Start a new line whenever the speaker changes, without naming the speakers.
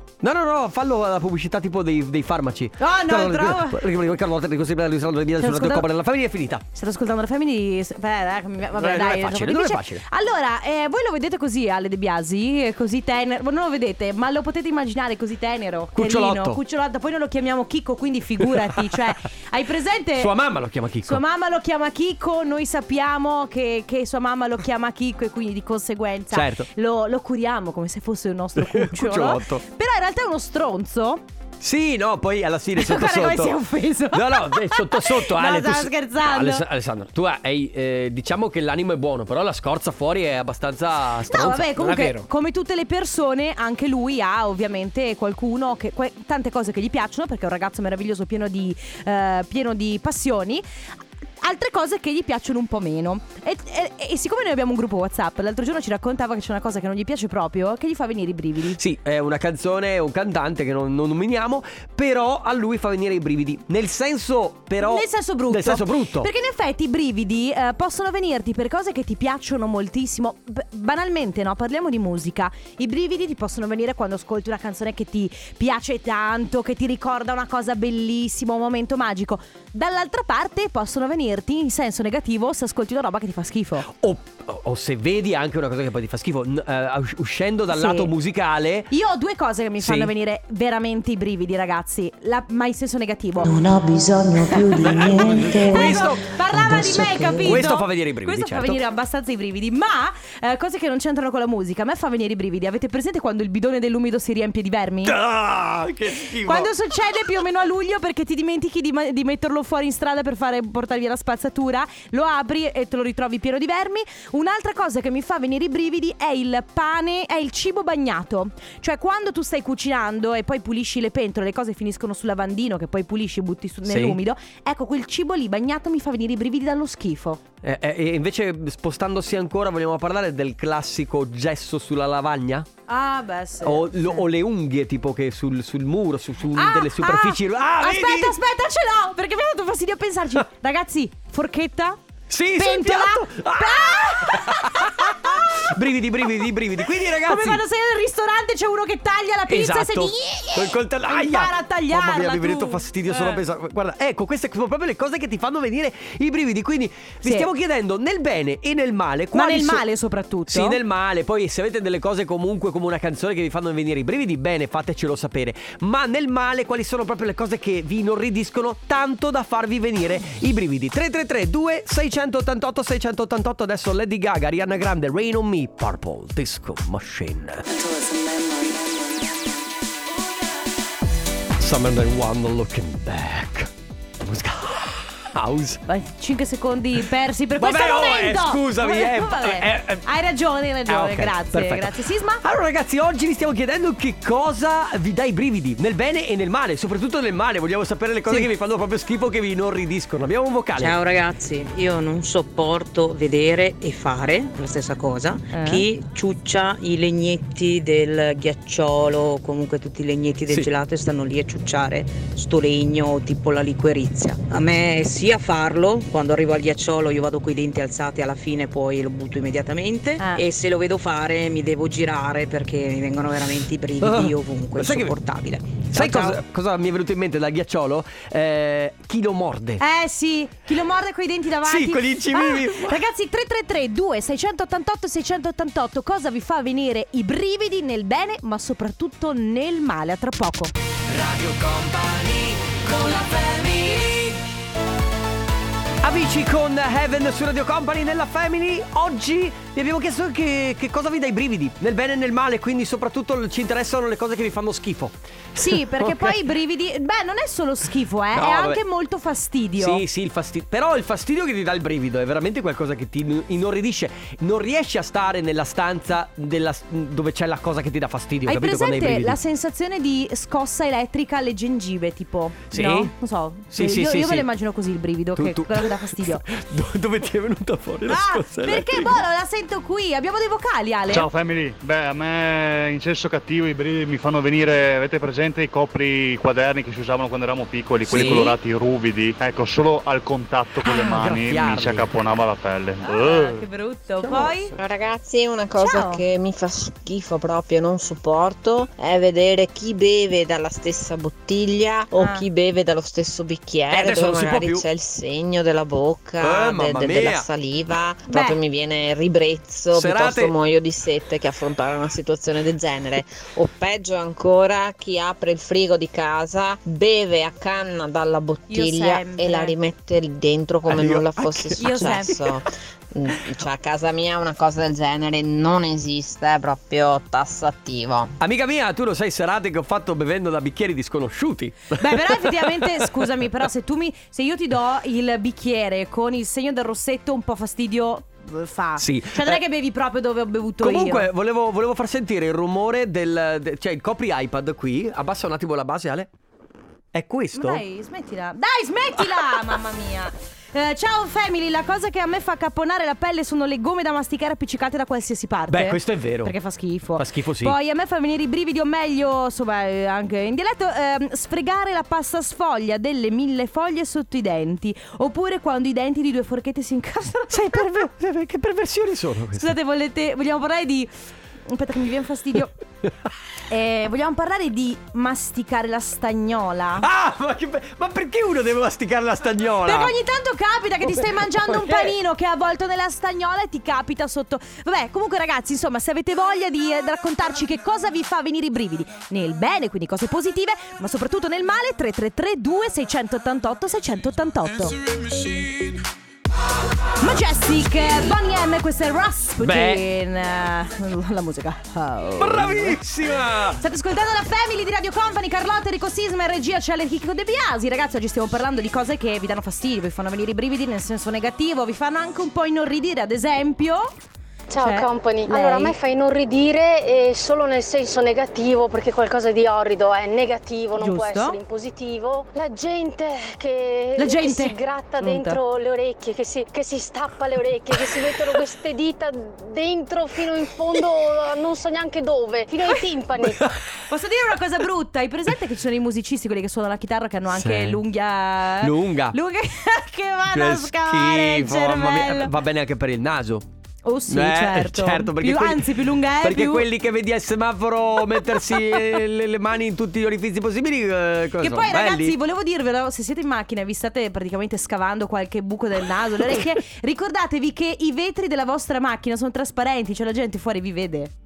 No, no, no, fallo alla pubblicità tipo dei, dei farmaci.
Ah, no, trovo- Cioè,
Perché Carlotta di così per Alessandro Via
Ti ho
sulla tua
ascoltato-
della famiglia è finita.
State ascoltando la Family di- Beh, eh, vabbè,
non è
dai, insomma,
facile, non è
dice-
facile.
Allora, eh, voi lo vedete così Ale De Biasi, eh, così tenero. Non lo vedete, ma lo potete immaginare così tenero,
Cucciolotto.
carino, cucciolotto. Poi noi lo chiamiamo Chicco, quindi figurati, cioè hai presente
Sua mamma lo chiama Chicco.
Sua mamma lo chiama Chicco, noi sappiamo che, che sua mamma lo chiama Chicco e quindi di conseguenza
Certo.
lo, lo curiamo come se fosse il nostro cucciolo.
Cucciolotto.
Però in realtà è uno stronzo
Sì, no, poi alla fine sotto
Guarda
sotto.
come si è offeso.
No, no, beh, sotto sotto,
No,
Ale. tu
stavo
sei-
scherzando.
Aless- Alessandro, tu hai. eh, diciamo che l'animo è buono, però la scorza fuori è abbastanza stronza.
No, vabbè,
Non è
comunque,
vero.
come tutte le persone, anche lui ha ovviamente qualcuno che que- tante cose che gli piacciono, perché è un ragazzo meraviglioso pieno di, eh, pieno di passioni. Altre cose che gli piacciono un po' meno. E, e- e siccome noi abbiamo un gruppo WhatsApp, l'altro giorno ci raccontava che c'è una cosa che non gli piace proprio, che gli fa venire i brividi.
Sì, è una canzone, un cantante che non, non nominiamo, però a lui fa venire i brividi. Nel senso, però.
Nel senso brutto.
Nel senso brutto.
Perché in effetti i brividi eh, possono venirti per cose che ti piacciono moltissimo. B- banalmente, no? Parliamo di musica. I brividi ti possono venire quando ascolti una canzone che ti piace tanto, che ti ricorda una cosa bellissima, un momento magico. Dall'altra parte possono venirti in senso negativo se ascolti una roba che ti fa schifo.
O, o se vedi anche una cosa che poi ti fa schifo, n- eh, us- uscendo dal
Sì.
lato musicale.
Io ho due cose che mi
Sì.
fanno venire veramente i brividi, ragazzi. La- ma in senso negativo.
Non ho bisogno più di niente.
Questo-
Ecco, parlava di
Adesso
me,
che-
capito?
Questo fa venire i brividi,
Questo
certo.
fa venire abbastanza i brividi, ma eh, cose che non c'entrano con la musica, a me fa venire i brividi. Avete presente quando il bidone dell'umido si riempie di vermi?
Ah, che schifo.
Quando succede più o meno a luglio perché ti dimentichi di, ma- di metterlo fuori in strada per fare, portare via la spazzatura, lo apri e te lo ritrovi pieno di vermi. Un'altra cosa che mi fa venire i brividi è il pane, è il cibo bagnato. Cioè quando tu stai cucinando e poi pulisci le pentole, le cose finiscono sul lavandino che poi pulisci e butti su-
Sì.
nell'umido. Ecco, quel cibo lì bagnato mi fa venire i brividi dallo schifo.
Eh, eh, e invece spostandosi ancora vogliamo parlare del classico gesso sulla lavagna?
Ah, beh, sì.
o, lo- o le unghie tipo che sul, sul muro, su, su
Ah,
delle superfici...
ah,
Ah, vedi?
aspetta, aspetta, ce l'ho! Perché mi ha dato fastidio a pensarci. Ragazzi, forchetta?
Sì, sul
pentola?
piatto! Ah! brividi, brividi, brividi. Quindi ragazzi...
Come quando sei al ristorante c'è uno che taglia la pizza e
Esatto,
sei
col coltello Aia!
Impara a tagliarla
Mamma mia, mi è venuto
tu.
fastidio
Eh.
solo a pensare. Guarda, ecco, queste sono proprio le cose che ti fanno venire i brividi. Quindi vi
Sì.
stiamo chiedendo nel bene e nel male. Quali
nel
so-
male soprattutto.
Sì, nel male. Poi se avete delle cose comunque come una canzone che vi fanno venire i brividi, bene, fatecelo sapere. Ma nel male, quali sono proprio le cose che vi inorridiscono tanto da farvi venire i brividi? 333 2688 688 adesso Lady Gaga, Arianna Grande, Rain on Me, Purple Disco Machine. Summer Night One Looking Back. Musica. house.
5 secondi persi per
Vabbè,
questo
oh,
momento.
eh, scusami, eh,
Vabbè.
eh, eh.
Hai ragione, hai ragione.
Ah, ok,
grazie,
perfetto.
grazie Sisma.
Allora ragazzi, oggi vi stiamo chiedendo che cosa vi dà i brividi, nel bene e nel male, soprattutto nel male, vogliamo sapere le cose che vi fanno proprio schifo, che vi inorridiscono. Abbiamo un vocale.
Ciao ragazzi, io non sopporto vedere e fare la stessa cosa
Eh.
chi ciuccia i legnetti del ghiacciolo o comunque tutti i legnetti del
Sì.
gelato e stanno lì a ciucciare sto legno tipo la liquerizia. A me sia farlo, quando arrivo al ghiacciolo io vado coi denti alzati alla fine poi lo butto immediatamente
Ah.
e se lo vedo fare mi devo girare perché mi vengono veramente i brividi
Ah.
ovunque,
Sai che-
insopportabile.
Sai
Ciao, ciao.
cosa, cosa mi è venuto in mente dal ghiacciolo? Eh, chi lo morde?
Eh sì, chi lo morde coi denti davanti.
Sì, con gli incivili.
Ah, ragazzi, 333 2688 688 cosa vi fa venire i brividi nel bene, ma soprattutto nel male. A tra poco.
Amici con Heaven su Radio Company nella Family, oggi vi abbiamo chiesto che, che cosa vi dà i brividi, nel bene e nel male, quindi soprattutto ci interessano le cose che vi fanno schifo.
Sì, perché
Ok.
poi i brividi. Beh, non è solo schifo, eh,
No,
è
vabbè.
anche molto fastidio.
Sì, sì, il fastidio. Però il fastidio che ti dà il brivido è veramente qualcosa che ti inorridisce. Non riesci a stare nella stanza della- dove c'è la cosa che ti dà fastidio.
Hai
capito? Quando hai i brividi.
presente la sensazione di scossa elettrica alle gengive, tipo?
Sì.
No? Non so.
Sì,
io
sì,
io
sì,
me
sì.
lo immagino così il brivido,
Tu-
che
tu-
quello che dà fastidio.
Do- dove ti è venuta fuori la
ah,
scossa
perché
elettrica?
boh, la sento qui. Abbiamo dei vocali, Ale.
Ciao family, beh a me in senso cattivo i brividi mi fanno venire, avete presente i copri quaderni che si usavano quando eravamo piccoli, quelli
Sì.
colorati ruvidi? Ecco, solo al contatto con le
Ah,
mani mi
graffiarli.
si accaponava la pelle.
Ah,
Eh.
che brutto. Poi.
Allora, Ragazzi, una cosa
Ciao.
che mi fa schifo proprio, non supporto, è vedere chi beve dalla stessa bottiglia o
Ah.
chi beve dallo stesso
Eh,
bicchiere,
adesso
dove
non si può
magari
più.
c'è il segno della bocca,
Eh, mamma mia.
della saliva, proprio mi viene ribrezzo,
Serate-
piuttosto muoio di sette che affrontare una situazione del genere. O peggio ancora, chi apre il frigo di casa, beve a canna dalla bottiglia
sempre.
e la rimette lì dentro come
Io-
nulla fosse
anche-
Io sempre.
successo. Mm, Cioè, a casa mia una cosa del genere non esiste, è proprio tassativo.
Amica mia, tu lo sai, serate che ho fatto bevendo da bicchieri di sconosciuti.
Beh, però effettivamente, scusami, però se tu mi. Se io ti do il bicchiere con il segno del rossetto, un po' fastidio eh, fa.
Sì.
Cioè, non
Eh,
è che bevi proprio dove ho bevuto
Comunque,
io.
volevo, volevo far sentire il rumore del. de- cioè, il copri iPad qui. Abbassa un attimo la base, Ale. È questo?
Ma dai, smettila. Dai, smettila, mamma mia. Eh, ciao family, la cosa che a me fa caponare la pelle sono le gomme da masticare appiccicate da qualsiasi parte.
Beh, questo è vero.
Perché fa schifo.
Fa schifo, sì.
Poi a me fa venire i brividi, o meglio, insomma, eh, anche in dialetto, ehm, sfregare la pasta sfoglia delle mille foglie sotto i denti. Oppure quando i denti di due forchette si incastrano.
Sei perver- che perversioni sono queste?
Scusate, volete, vogliamo parlare di. Aspetta, che mi viene fastidio. Eh, vogliamo parlare di masticare la stagnola.
Ah, ma, che be- ma perché uno deve masticare la stagnola?
Perché ogni tanto capita che ti stai mangiando un
Perché?
panino che è avvolto nella stagnola e ti capita sotto. Vabbè, comunque, ragazzi, insomma, se avete voglia di eh, raccontarci che cosa vi fa venire i brividi, nel bene, quindi cose positive, ma soprattutto nel male, 3332 688 688. Majestic, Bonnie M, questo è Rasputin. Eh, La musica. Oh.
Bravissima!
State ascoltando la Family di Radio Company, Carlotta, Enrico Sisma e regia c'è le Chicco De Biasi. Ragazzi, oggi stiamo parlando di cose che vi danno fastidio, vi fanno venire i brividi nel senso negativo, vi fanno anche un po' inorridire, ad esempio.
Ciao
Cioè,
company,
lei-
allora a me fa inorridire eh, solo nel senso negativo perché qualcosa di orrido è negativo, non può
Giusto.
essere in positivo. La gente che,
La
che
gente.
si gratta
Punto.
dentro le orecchie, che si, che si stappa le orecchie, che si mettono queste dita dentro fino in fondo, eh, non so neanche dove, fino ai timpani.
Posso dire una cosa brutta? Hai presente che ci sono i musicisti, quelli che suonano la chitarra, che hanno anche
Sì.
l'unghia.
Lunga.
Lunga che vanno a
Che
scavare il
schifo, mamma mia.
cervello.
Va bene anche per il naso.
Oh sì,
Eh,
certo.
perché
Più-
quelli-
Anzi, più lunga è
Perché
più...
quelli che vedi al semaforo mettersi eh, le, le mani in tutti gli orifizi possibili. eh, cosa
Che
sono?
poi
Belli?
ragazzi volevo dirvelo Se siete in macchina e vi state praticamente scavando qualche buco del naso Le orecchie Ricordatevi che i vetri della vostra macchina sono trasparenti Cioè la gente fuori vi vede